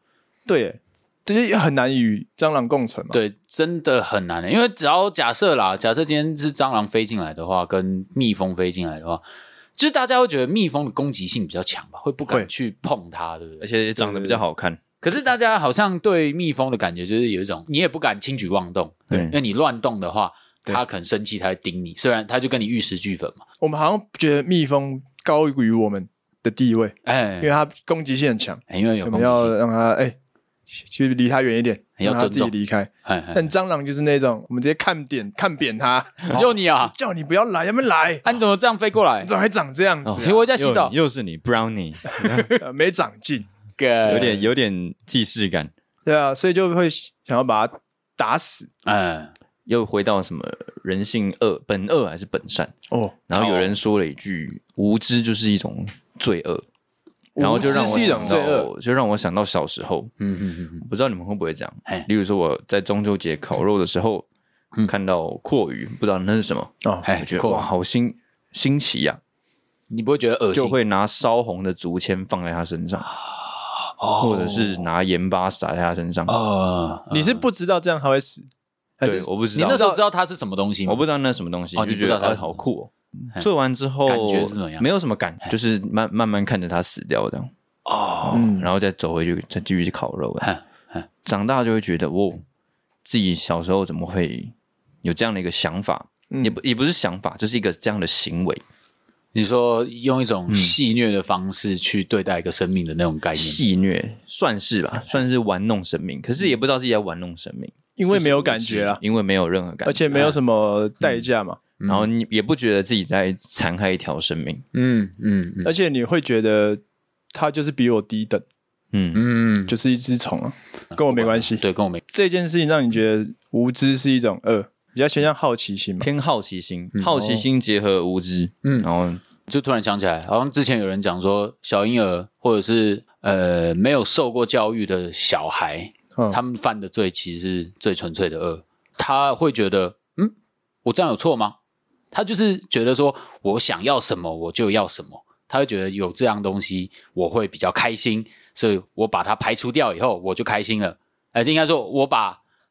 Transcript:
对耶，就是很难与蟑螂共存嘛。，对，真的很难的，欸因为只要假设啦，假设今天是蟑螂飞进来的话，跟蜜蜂飞进来的话，就是大家会觉得蜜蜂的攻击性比较强吧，会不敢会去碰它，对不而对？且也长得比较好看。可是大家好像对蜜蜂的感觉就是有一种，你也不敢轻举妄动，对嗯因为你乱动的话，对它可能生气，它会叮你。虽然它就跟你玉石俱焚嘛，我们好像觉得蜜蜂高于我们的地位，哎因为，它攻击性很强，哎因为有我们攻击要性，让它哎，去离它远一点，要让它尊自己重离开。哎哎但蟑螂就是那种，我们直接看扁看扁它，又你啊，叫你不要来，要不要来？啊，你怎么这样飞过来哦你？怎么还长这样子谁啊？会在洗澡？又又是你，Brownie，呃没长进，有呃有点有点既视感。对啊，所以就会想要把它打死。嗯，又回到什么人性恶，本恶还是本善？哦，然后有人说了一句：“无知就是一种罪恶。”然后就让无我知是一种想罪到恶，就让我想到小时候，嗯嗯嗯，不知道你们会不会这嘿样？例如说我在中秋节烤肉的时候，嗯看到阔鱼，不知道那是什么，哦，哎我觉，得酷哇，好新新奇呀、你不会觉得恶心？啊就会拿烧红的竹签放在他身上，哦或者是拿盐巴撒在他身上。哦，你是不知道这样它会死，还嗯对是，我不知你道那，时候知道它是什么东西吗？我不知道那是什么东西，哦就你不觉知道它得是哎什么好酷哦。嘿做完之后感觉是怎么样没有什么感，就是慢慢慢看着它死掉这样，哦，嗯然后再走回去再继续去烤肉。哼哼长大就会觉得，哇，自己小时候怎么会有这样的一个想法？嗯也不也不是想法，就是一个这样的行为，你说用一种戏谑的方式去对待一个生命的那种概念，戏谑算是吧，算是玩弄生命。可是也不知道自己在玩弄生命，因嗯为没有感觉啊，因为没有任何感觉，嗯而且没有什么代价嘛，然后你也不觉得自己在残害一条生命。嗯嗯嗯而且你会觉得它就是比我低等，嗯，嗯，就是一只虫啊，跟我没关系。对，跟我没这件事情让你觉得无知是一种恶，比较偏向好奇心嘛。偏好奇心，好奇心结合无知，哦嗯嗯，然后就突然想起来，好像之前有人讲说，小婴儿或者是呃没有受过教育的小孩，嗯他们犯的罪其实是最纯粹的恶。他会觉得，嗯，我这样有错吗？他就是觉得说我想要什么我就要什么，他会觉得有这样东西我会比较开心，所以我把它排除掉以后我就开心了。还是应该说，我把